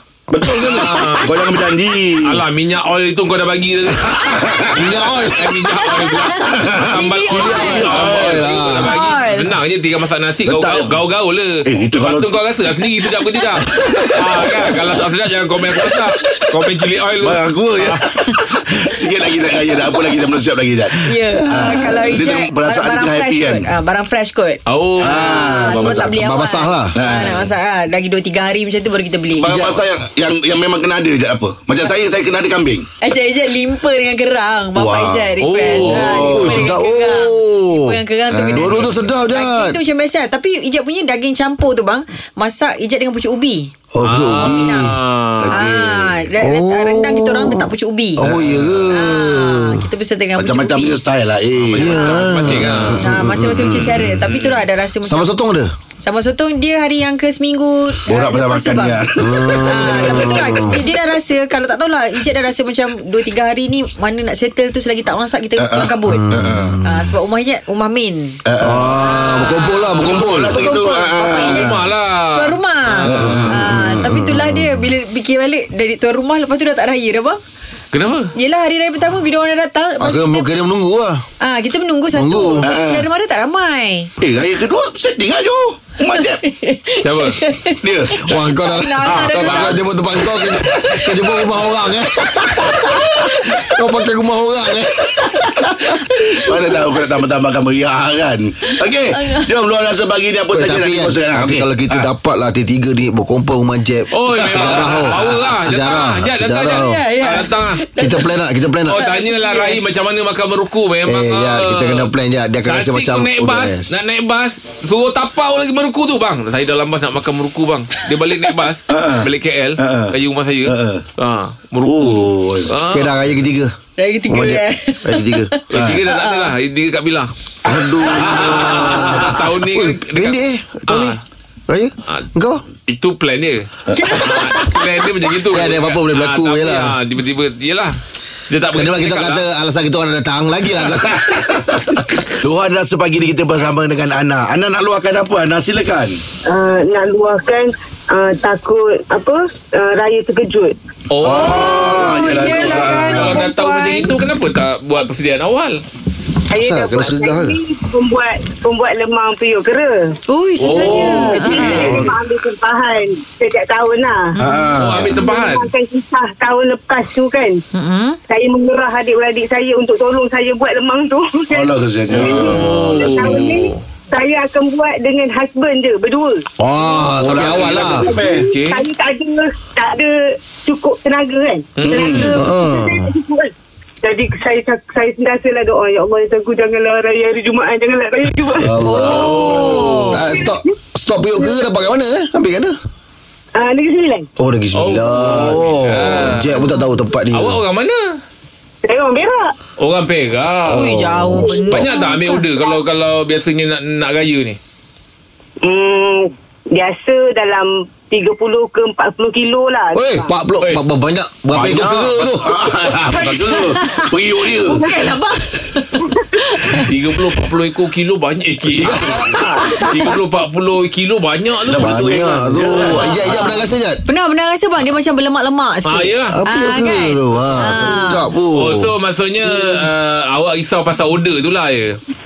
Betul ke? tak? Kau jangan berjanji. Alah minyak oil tu kau dah bagi tadi. Minyak oil. Eh, minyak oil tu. Sambal oil. Cili oil. Sambal oil. Sambal Kau oil. dah bagi. Senang je tinggal masak nasi kau Letak. gaul-gaul le. Eh, itu Lepas kalau- tu kau rasa lah sendiri sedap ke tidak. Ah kan kalau tak sedap jangan komen aku masak. Komen cili oil tu. Bang aku ya. Ah. Sikit lagi nak kaya dah. Apa lagi dah belum siap lagi Jad. Ya ah, Kalau Dia reject tengok perasaan dia kena happy kan? kot Ah, Barang fresh kot Oh. Ah, Sebab masak. tak beli Abang awal masak lah. Ah, Nak masak lah Lagi 2-3 hari macam tu Baru kita beli Barang pasal yang, yang yang memang kena ada Jad apa? Macam saya saya kena ada kambing. Ejek-ejek limpa dengan kerang Wah. Bapak Ejek request Oh. Ah, Oh, limpa dengan Sedap. kerang. Oh. Limpa dengan kerang tu kena Dua-dua tu sedap je. Daging tu macam biasa Tapi Ijat punya daging campur tu bang Masak Ijat dengan pucuk ubi Oh, betul. Bi. Ah. Ah, oh. Oh. Rendang kita orang letak pucuk ubi Oh, ya ke? Ah, kita berserta dengan Macam-macam pucuk punya ubi. style lah. Eh. Ya. Masih kan. Ah, masing-masing macam cara Tapi tu lah ada rasa macam Sama sotong ada? Sama sotong dia hari yang ke seminggu Borak pasal lepas tu, makan bang. dia. Ah, tapi tu lah dia, dia dah rasa Kalau tak tahulah Ijat dah rasa macam 2-3 hari ni Mana nak settle tu Selagi tak masak Kita pulang kabut Ah, Sebab rumah Ijat Rumah main Ah, berkumpul lah, berkumpul. Bola begitu. Tuan rumah lah Tuan rumah ah, Tapi itulah dia Bila fikir balik Dari tuan rumah Lepas tu dah tak raya dah bang Kenapa? Yelah hari raya pertama Bila orang dah datang lepas Ah, tu kena, kena menunggu lah. Ah kita menunggu Ah, satu. Menunggu. Lepas tu Saudara mara tak ramai. Eh, raya kedua setting lah, aja. Mak Jeb. Siapa? Dia. Wah, kau dah... Nak- nak- Ah, nak- Kau tak nak- nak jemput tempat kau. kau- Kau jemput rumah orang eh. Kau pakai rumah orang eh. Mana tahu kau nak tambah-tambahkan meriah kan. Okey. Jom luar rasa bagi ni apa Kau saja nak tapi kan, kongsikan. tapi Okey. kalau kita Ah. dapat lah T3 ni berkumpul rumah Jeb. Oh, memang sejarah oh. Power lah. Sejarah. Datang, Jad, datang, Sejarah. Jad. oh. Ya, ya. Ah, Datang lah. Kita plan lah, kita plan lah. Oh, tanyalah Rai macam mana makan meruku. Memang. Eh, ya, ah. kita kena plan je. Dia akan rasa Saksi macam tu naik oh, bas, best. nak naik bas, suruh tapau lagi meruku tu bang. Saya dalam bas nak makan meruku bang. Dia balik naik bas, Ha, Ah. balik KL, Ah. raya rumah saya. Ah. Ah, meruku. Oh. Ah. Okay, ha. dah raya ketiga. Raya ketiga Rumah Jeb. eh. Raya ketiga. Eh, Tiga Ha. dah tak ada lah. Tiga kat Bilah. Aduh. Ha, Ah, Tahun ni Oi, dekat- pendek eh. Tahun ni. Ah. Raya? Ah. Kau? Itu plan dia Ah, Plan dia macam gitu Ha. Ya, ada apa-apa boleh berlaku, tapi, yelah. ah, Tiba-tiba Yelah Dia tak Kenapa kita cakap lah. kata alasan kita orang datang lagi lah. Luar rasa pagi ni kita bersama dengan Ana. Ana nak luahkan apa? Ana silakan. uh, nak luahkan uh, takut apa uh, raya terkejut. Oh, Oh, yelah, yelah kan. Kalau dah tahu perempuan. macam itu Kenapa tak buat persediaan awal Saya Asal? dah Kena buat sergah plan ni, pembuat pembuat lemang piyuk kera. Ui, Ah, sejanya. Oh, Jadi saya memang ambil tempahan setiap tahun lah. Ah. Oh, ambil tempahan Memangkan kisah tahun lepas tu kan. Ha. Mm-mm. Saya mengerah adik-beradik saya untuk tolong saya buat lemang tu. Allah kesiannya. Oh Tahun ni saya akan buat dengan husband je berdua. Wah, tapi awal lah. Okay Saya tak ada tak ada cukup tenaga kan. Tenaga Ah. saya tak cukup kan. Jadi saya saya sentiasalah doa ya Allah ya Tuhanku janganlah raya hari Jumaat janganlah raya Jumaat. Ya Tak, stop. Stop piuk ke dapat kat mana eh? Ambil kat mana? Ah uh, negeri sembilan. Oh, Negeri Sembilan. Jack pun tak tahu tempat dia. Oh. Awak orang mana Saya orang Perak. Orang Perak Ui, jauh benar. Banyak tak ambil order Kalau kalau biasanya nak nak raya ni Hmm biasa dalam 30 ke 40 kilo lah. Oi, Ah. Pak Blok, Oi. Pak Blok banyak. Berapa Banyak. ekor kera tu? Betul. Periuk dia. Bukanlah lah, bang. 30-40 ekor kilo banyak Eh, kilo 30-40 kilo banyak tu Banyak tu. Ejak, ejak pernah rasa, Jat? Pernah pernah rasa bang dia macam berlemak-lemak sikit. Ah, yelah Apa Ah, ah, ke kan? tu? Ha, Ah. sedap pun. Oh, so maksudnya uh, awak risau pasal order tu lah ya.